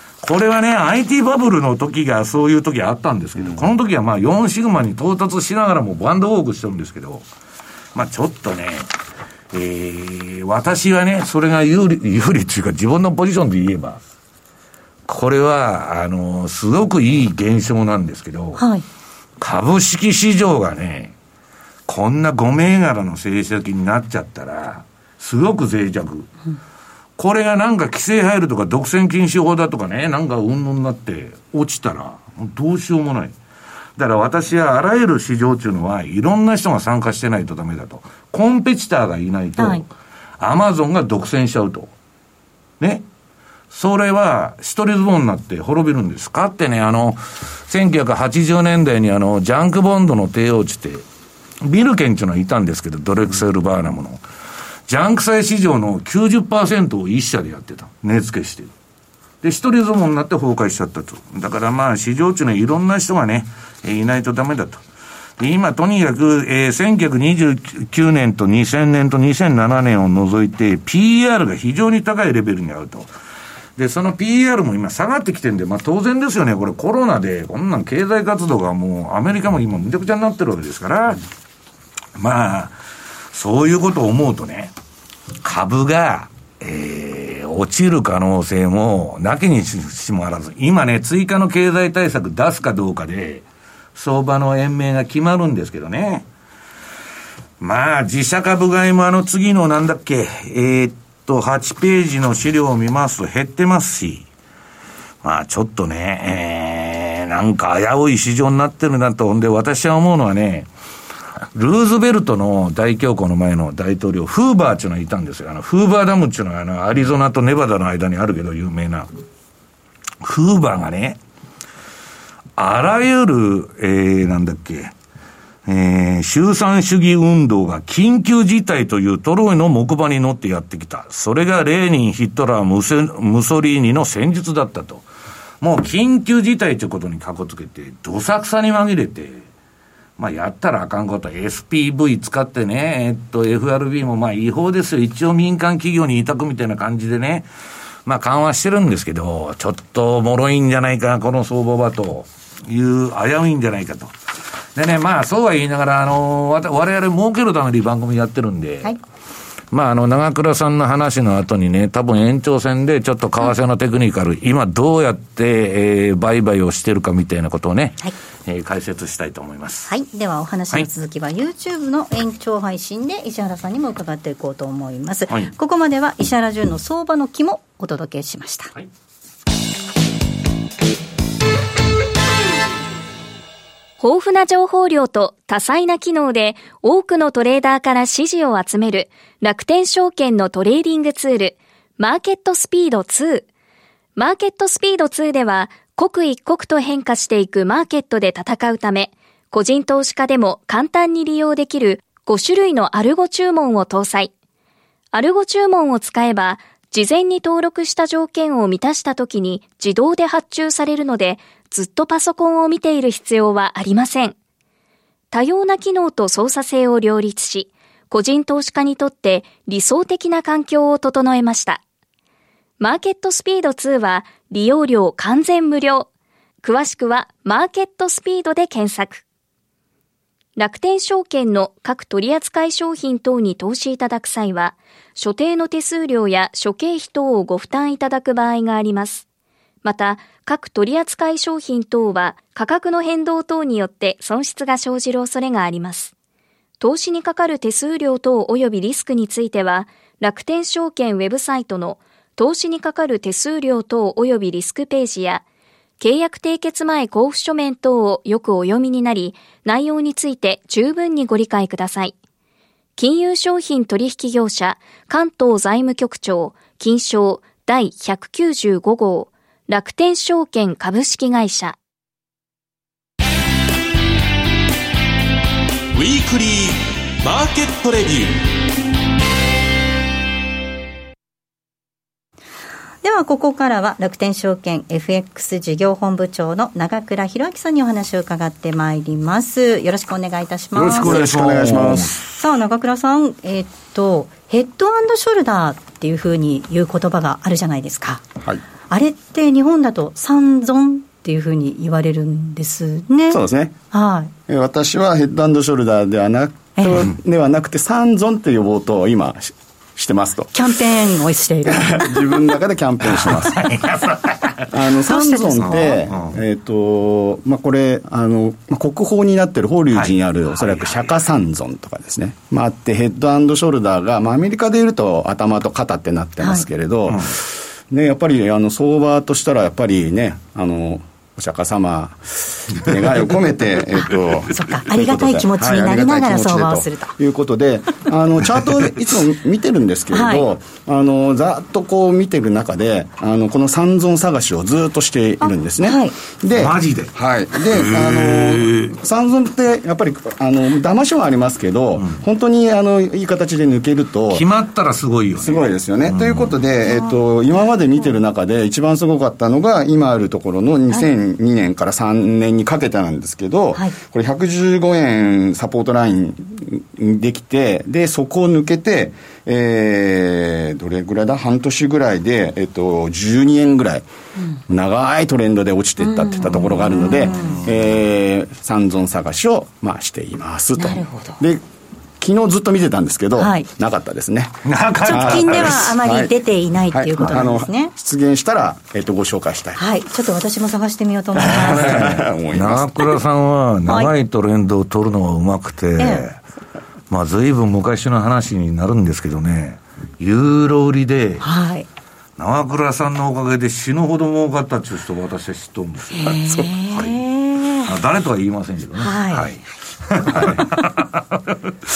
これはね、IT バブルの時がそういう時あったんですけど、うん、この時はまあ4シグマに到達しながらもバンドウォークしてるんですけど、まあちょっとね、えー、私はね、それが有利、有利っていうか自分のポジションで言えば、これは、あの、すごくいい現象なんですけど、はい、株式市場がね、こんな5銘柄の成績になっちゃったら、すごく脆弱。うん、これがなんか規制入るとか独占禁止法だとかね、なんかうんぬんになって落ちたら、どうしようもない。だから私はあらゆる市場っていうのは、いろんな人が参加してないとダメだと。コンペティターがいないと、アマゾンが独占しちゃうと。ね。それは、一人ズボンになって滅びるんです。かってね、あの、1980年代にあの、ジャンクボンドの帝王地って、ビルケンっていうのはいたんですけど、ドレクセル・バーナムの。ジャンク債市場の90%を一社でやってた。値付けしてる。で、一人相撲になって崩壊しちゃったと。だからまあ、市場中のいろんな人がね、いないとダメだと。で今、とにかく、えー、1929年と2000年と2007年を除いて、PR が非常に高いレベルにあると。で、その PR も今下がってきてんで、まあ当然ですよね。これコロナで、こんなん経済活動がもうアメリカも今むちゃくちゃになってるわけですから、まあ、そういうことを思うとね、株が、えー、落ちる可能性もなきにしもあらず、今ね、追加の経済対策出すかどうかで、相場の延命が決まるんですけどね。まあ、自社株買いもあの次のなんだっけ、えー、っと、8ページの資料を見ますと減ってますし、まあちょっとね、えー、なんか危うい市場になってるなと。んで、私は思うのはね、ルーズベルトの大恐慌の前の大統領、フーバーっていうのがいたんですよ。あの、フーバーダムっていうのはあの、アリゾナとネバダの間にあるけど有名な。フーバーがね、あらゆる、えー、なんだっけ、えー、集産主義運動が緊急事態というトロイの木馬に乗ってやってきた。それがレーニン、ヒットラー、ムムソリーニの戦術だったと。もう緊急事態ということにかこつけて、どさくさに紛れて、まあやったらあかんこと、SPV 使ってね、えっと FRB もまあ違法ですよ。一応民間企業に委託みたいな感じでね、まあ緩和してるんですけど、ちょっと脆いんじゃないか、この相場はという、危ういんじゃないかと。でね、まあそうは言いながら、あの、我々儲けるために番組やってるんで、はいまあ、あの、長倉さんの話の後にね、多分延長戦でちょっと為替のテクニカル、今どうやって、えー、売買をしてるかみたいなことをね、はい、えー、解説したいと思います。はい。では、お話の続きは、YouTube の延長配信で石原さんにも伺っていこうと思います。はい、ここまでは石原潤の相場の木もお届けしました。はい豊富な情報量と多彩な機能で多くのトレーダーから支持を集める楽天証券のトレーディングツール、マーケットスピード2。マーケットスピード2では、刻一刻と変化していくマーケットで戦うため、個人投資家でも簡単に利用できる5種類のアルゴ注文を搭載。アルゴ注文を使えば、事前に登録した条件を満たした時に自動で発注されるので、ずっとパソコンを見ている必要はありません。多様な機能と操作性を両立し、個人投資家にとって理想的な環境を整えました。マーケットスピード2は利用料完全無料。詳しくはマーケットスピードで検索。楽天証券の各取扱商品等に投資いただく際は、所定の手数料や諸経費等をご負担いただく場合があります。また、各取扱商品等は価格の変動等によって損失が生じる恐れがあります。投資にかかる手数料等及びリスクについては、楽天証券ウェブサイトの投資にかかる手数料等及びリスクページや、契約締結前交付書面等をよくお読みになり、内容について十分にご理解ください。金融商品取引業者関東財務局長金賞第195号楽天証券株式会社。ウィークリーマーケットレビューではここからは楽天証券 FX 事業本部長の長倉弘明さんにお話を伺ってまいります。よろしくお願いいたします。よろしくお願いします。さあ長倉さんえー、っとヘッドショルダーっていうふうに言う言葉があるじゃないですか。はいあれって日本だと三尊っていうふうに言われるんですね。そうですね。はい。私はヘッドショルダーではなく、えー、ではなくて三尊って呼ぼうと今してますと。キャンペーンをしている。自分の中でキャンペーンしてます。あの、三尊って、えっ、ー、と、まあ、これ、あの、まあ、国宝になってる法隆寺にある、はい、おそらく釈迦三尊とかですね。まあ、あって、ヘッドショルダーが、まあ、アメリカでいうと頭と肩ってなってますけれど、ね、やっぱりあの相場としたら、やっぱりね、あのお釈迦様、願いを込めて、えっと、そっか、ありがたい気持ちになりながら相場をすると。いうことで、あの、チャートをいつも見てるんですけれど、はい、あの、ざっとこう見てる中で、あの、この三尊探しをずっとしているんですね。はい、で、マジで？はい。で、あの、三尊って、やっぱり、あの、騙しもありますけど、うん、本当に、あの、いい形で抜けると。決まったらすごいよね。すごいですよね。うん、ということで、えっと、今まで見てる中で一番すごかったのが、今あるところの2000、2年から3年にかけてなんですけど、はい、これ115円サポートラインできて、で、そこを抜けて、えー、どれぐらいだ？半年ぐらいで、えっと、12円ぐらい、うん、長いトレンドで落ちていったっていったところがあるので、えー、三尊探しを、まあ、していますと。で昨日ずっと見てたんですけど、はい、なかったですね。直近ではあまり出ていないっていうことなんですね。出現したら、えっ、ー、と、ご紹介したい。はい。ちょっと私も探してみようと思います。長倉さんは、長いトレンドを取るのがうまくて、はい、まあ、随分昔の話になるんですけどね、ユーロ売りで、はい。長倉さんのおかげで死ぬほど儲かったっていう人が私は知っとるんですよ。はい、誰とは言いませんけどね。はい、はい